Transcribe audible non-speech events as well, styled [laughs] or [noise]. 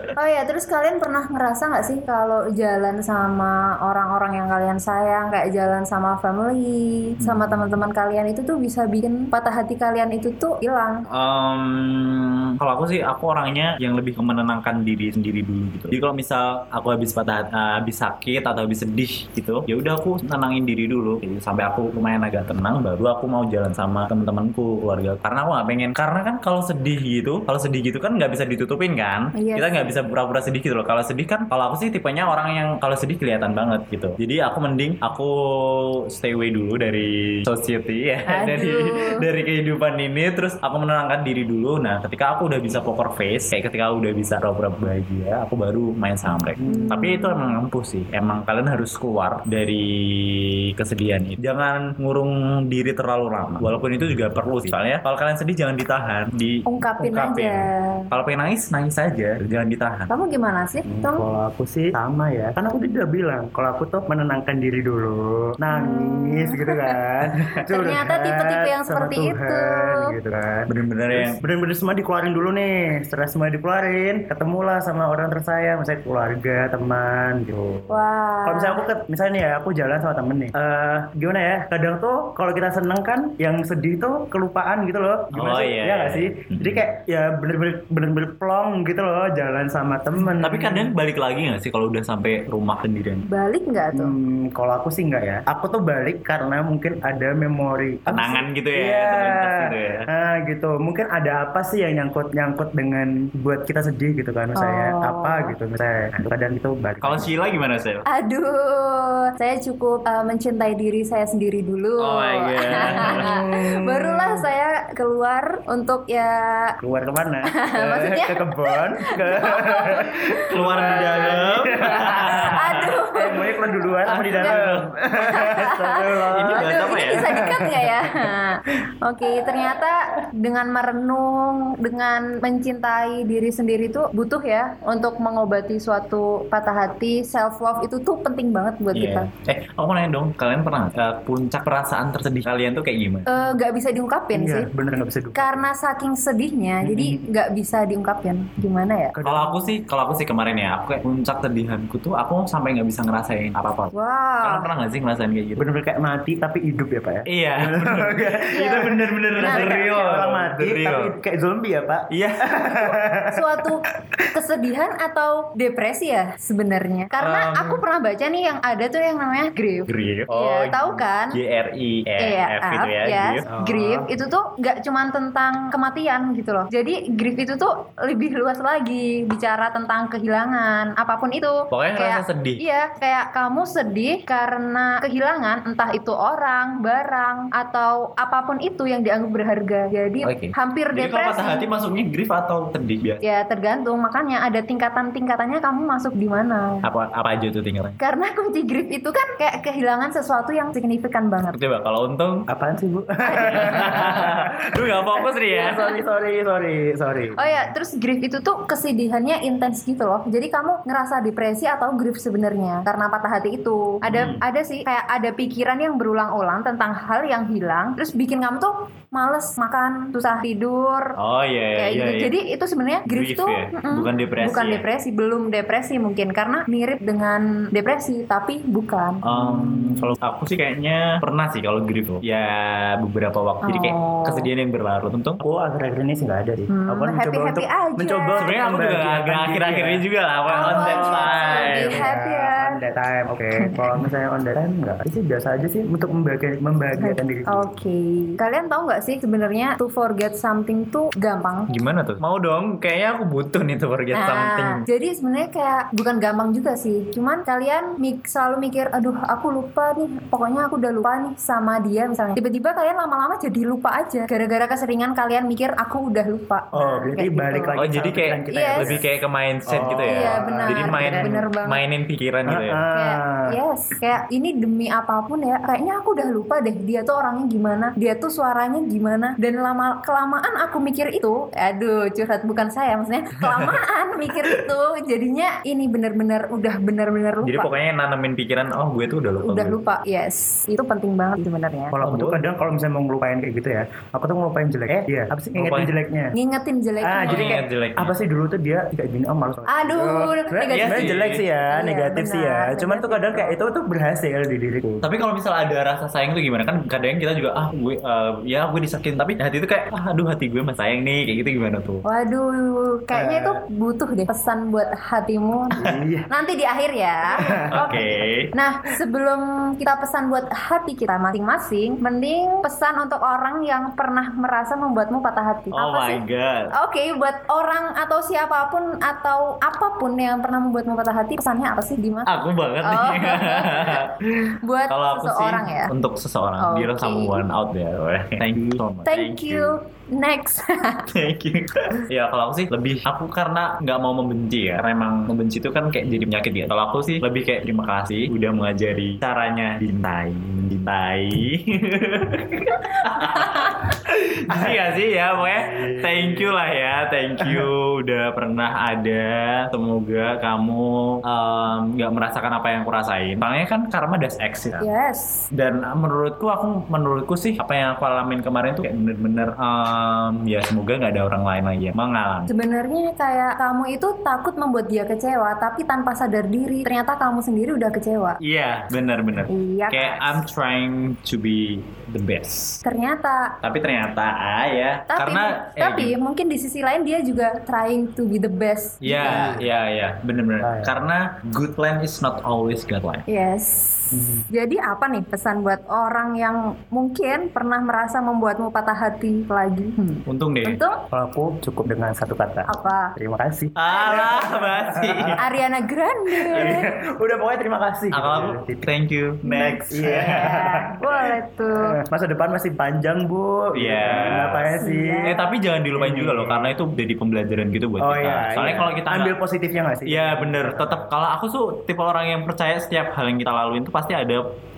Oh ya, terus kalian pernah ngerasa nggak sih kalau jalan sama orang-orang yang kalian sayang, kayak jalan sama Hmm. family, sama teman-teman kalian itu tuh bisa bikin patah hati kalian itu tuh hilang. Em, kalau aku sih aku orangnya yang lebih ke menenangkan diri sendiri dulu gitu. Jadi kalau misal aku habis patah eh, habis sakit atau habis sedih gitu, ya udah aku tenangin diri dulu gitu. sampai aku lumayan agak tenang baru aku mau jalan sama temen-temenku, keluarga. Karena aku nggak pengen karena kan kalau sedih gitu, kalau sedih gitu kan nggak bisa ditutupin kan. Iya Kita nggak bisa pura-pura sedih gitu loh. Kalau sedih kan kalau aku sih tipenya orang yang kalau sedih kelihatan banget gitu. Jadi aku mending aku stay away dulu dari society ya [laughs] dari Aduh. dari kehidupan ini terus aku menenangkan diri dulu nah ketika aku udah bisa poker face kayak ketika aku udah bisa pura-pura bahagia aku baru main sama mereka tapi itu emang ampuh sih emang kalian harus keluar dari kesedihan itu jangan ngurung diri terlalu lama walaupun itu juga perlu sih soalnya kalau kalian sedih jangan ditahan diungkapin Ungkapin aja. kalau pengen nangis nangis aja jangan ditahan Kamu gimana sih, Tom? Hmm. Kalau aku sih sama ya, kan aku udah bilang kalau aku tuh menenangkan diri dulu, nangis gitu kan. Hmm. [laughs] Ternyata Curhat tipe-tipe yang sama seperti Tuhan, itu. gitu kan. bener-bener Terus yang Bener-bener semua dikeluarin dulu nih, setelah semua dikeluarin, ketemulah sama orang tersayang, misalnya keluarga, teman gitu. Wah. Kalau misalnya aku ke, misalnya nih ya aku jalan sama temen nih, Eh, gimana ya? Kadang tuh kalau kita seneng kan, yang sedih tuh kelupaan gitu loh. Gimana Oh, sih? iya, Iya iya. nggak sih? Jadi kayak ya bener-bener bener-bener plong gitu loh, jalan sama temen. tapi kadang balik lagi gak sih kalau udah sampai rumah sendirian balik nggak tuh? Hmm, kalau aku sih nggak ya. Aku tuh balik karena mungkin ada memori. Apa kenangan sih? gitu ya Iya. terlintas gitu ya Ah, gitu. Mungkin ada apa sih yang nyangkut-nyangkut dengan buat kita sedih gitu kan misalnya. Oh. Apa gitu misalnya. Kadang itu balik. kalau Sheila gimana sih Aduh, saya cukup eh, mencintai diri saya sendiri dulu. Oh my iya. God. [laughs] Barulah saya keluar untuk [laughs] ya keluar kemana? Maksudnya? ke kebun, ke keluar di dalam aduh. eh, maunya keluar duluan apa di dalam? Ini Aduh, bahasa apa ini ya? bisa dekat nggak ya? [laughs] Oke, ternyata dengan merenung, dengan mencintai diri sendiri itu butuh ya untuk mengobati suatu patah hati, self love itu tuh penting banget buat Iya. kita. Eh, aku mau nanya dong, kalian pernah nggak, eh, puncak perasaan tersedih kalian tuh kayak gimana? Eh, Nggak bisa diungkapin Iya, sih, bener nggak bisa dulu. karena saking sedihnya, jadi nggak bisa diungkapin. Gimana ya? Kalau aku sih, kalau aku sih kemarin ya, aku kayak puncak sedihanku tuh aku sampai nggak bisa ngerasain Ah. apa-apa. Kalian Wow. pernah nggak sih ngerasain kayak gitu? bener-bener kayak mati tapi hidup ya [laughs] pak ya. Iya. Itu bener-bener Nah, the Kayak- real. kayak orang mati The real. tapi kayak zombie ya pak. Iya. suatu kesedihan atau depresi ya sebenarnya karena Um. aku pernah baca nih yang ada tuh yang namanya grief Grief. Iya, tahu kan? G R I E Iya, F itu ya. yes. grief. Oh. Grief itu tuh nggak cuman tentang kematian gitu loh. Jadi grief itu tuh lebih luas lagi bicara tentang kehilangan apapun itu. Pokoknya ngerasa Kayak- sedih. Iya, kayak kamu sedih karena kehilangan entah itu orang, barang atau apapun itu yang dianggap berharga. Jadi Oke. hampir Jadi kalau patah hati depresi. masuknya grief atau sedih biasa? Ya tergantung makanya ada tingkatan-tingkatannya kamu masuk di mana. Apa apa aja tuh tingkatannya? Karena kunci grip itu kan kayak kehilangan sesuatu yang signifikan banget. Coba kalau untung, [laughs] Apaan sih bu? [laughs] lu nggak fokus nih Iya, ya. sorry sorry sorry sorry. Oh ya, terus grief itu tuh kesedihannya intens gitu loh. Jadi kamu ngerasa depresi atau grief sebenarnya karena patah hati itu. Ada Hmm. ada sih kayak ada pikiran yang berulang-ulang tentang hal yang hilang, terus bikin kamu tuh males makan, susah tidur. Oh iya iya Kayak iya. gitu. iya. Jadi itu sebenarnya grief, Grief tuh ya, mm-mm, bukan depresi Bukan ya. depresi, belum depresi mungkin karena mirip dengan depresi tapi bukan. Um, kalau aku sih kayaknya pernah sih kalau grief loh. Ya beberapa waktu. Jadi kayak Oh. kesedihan yang berlarut. Untung Aku akhir-akhir ini sih nggak ada sih. Hmm, aku kan mencoba happy-happy untuk aja. mencoba untuk sebenarnya aku juga membahagiakan agak diri akhir-akhir ya. ini juga lah. well, on Oh, that jadi time. happy. ya. Iya, on that time, [laughs] oke. Kalau misalnya on that time nggak, itu biasa aja sih untuk membagi membahagiakan Gitu. diri. sendiri. Oke, kalian tahu nggak sih sebenarnya to forget something tuh gampang. Gimana tuh? Mau dong, kayaknya aku butuh nih to forget Nah, something. jadi sebenarnya kayak bukan gampang juga sih. Cuman kalian mik selalu mikir, aduh aku lupa nih. Pokoknya aku udah lupa nih sama dia misalnya. Tiba-tiba kalian lama-lama jadi lupa aja. Gara-gara keseringan kalian mikir aku udah lupa. Oh, Nah, berarti kayak gitu. balik lagi. Oh jadi sama kayak pikiran kita Yes. ya. lebih kayak ke mindset Oh. gitu ya. Iya, benar. Jadi main Bener banget. mainin pikiran gitu ya. Kayak, Ah, yes, kayak ini demi apapun ya. Kayaknya aku udah lupa deh dia tuh orangnya gimana, dia tuh suaranya gimana. Dan lama kelamaan aku mikir itu, aduh curhat bukan saya maksudnya. [laughs] Kelamaan mikir itu jadinya ini bener-bener udah bener-bener lupa. Jadi pokoknya nanemin pikiran, oh gue tuh udah lupa. Uh-uh. udah gue. lupa, yes. Itu penting banget sebenarnya. Kalau aku tuh Boleh. kadang kalau misalnya mau ngelupain kayak gitu ya, aku tuh ngelupain jelek. Eh, iya. Apa sih Ngelupain. ngingetin jeleknya? Ngingetin jeleknya. Ah, jadi kayak Nginget jeleknya. apa sih dulu tuh dia kayak gini oh malu. Aduh, negatif. negatif. Iya sih. jelek sih ya, Iya, negatif sih ya. benar, Cuman tuh negatif. kadang kayak itu tuh berhasil di diriku. Tapi kalau misalnya ada rasa sayang tuh gimana kan kadang kita juga ah gue eh, ya gue disakitin tapi hati itu kayak ah, aduh hati gue masih sayang nih kayak gitu gimana tuh. Waduh, kayaknya itu butuh deh pesan buat hatimu. Iya. Nanti di akhir ya. Oke. Nah, sebelum kita pesan buat hati kita masing-masing, mending pesan untuk orang yang pernah merasa membuatmu patah hati. Oh Apa my sih? god. Oke, buat orang atau siapapun atau apapun yang pernah membuatmu patah hati, pesannya apa sih, Dimas? Aku banget Oh. nih. [laughs] Buat kalau aku sih seseorang ya. untuk seseorang, Oke. biar someone out there. Thank you so much. Thank you. Next. [laughs] Thank you. ya kalau aku sih lebih aku karena nggak mau membenci ya. Karena emang membenci itu kan kayak jadi penyakit ya. Kalau aku sih lebih kayak terima kasih udah mengajari caranya cintai, [laughs] mencintai. Jadi gak sih ya pokoknya thank you lah ya thank you [laughs] udah pernah ada semoga kamu em, nggak merasakan apa yang aku rasain soalnya kan karma does exist Iya, ya yes. dan ah, menurutku aku menurutku sih apa yang aku alamin kemarin tuh kayak bener-bener em, ya semoga nggak ada orang lain lagi yang mengalami Sebenarnya kayak kamu itu takut membuat dia kecewa, tapi tanpa sadar diri, ternyata kamu sendiri udah kecewa. iya bener-bener Iya. kayak Kak. I'm trying to be the best Ternyata tapi ternyata ah, ya tapi karena eh, tapi mungkin di sisi lain dia juga trying to be the best gitu. Ya, ya, ya, bener-bener. Ah, ya. Karena good plan is not always good plan. yes jadi apa nih pesan buat orang yang mungkin pernah merasa membuatmu patah hati lagi hmm. Untung deh. untung Kalau aku cukup dengan satu kata. [laughs] apa Terima kasih. Alah, basi. Ariana Iya. Grande [laughs] Udah pokoknya terima kasih. Iya, Akal aku, Titik. thank you. Next. Iya. Ya, boleh tuh Masa depan masih panjang, Bu. Iya. Ngapain sih? Iya. Eh tapi jangan dilupain juga loh, karena itu jadi pembelajaran gitu buat iya, Oh kita. iya. Soalnya iya. kalau kita ambil nggak- positifnya nggak sih? Iya bener, tetap kalau aku tuh tipe orang yang percaya setiap hal yang kita laluin tuh pasti ada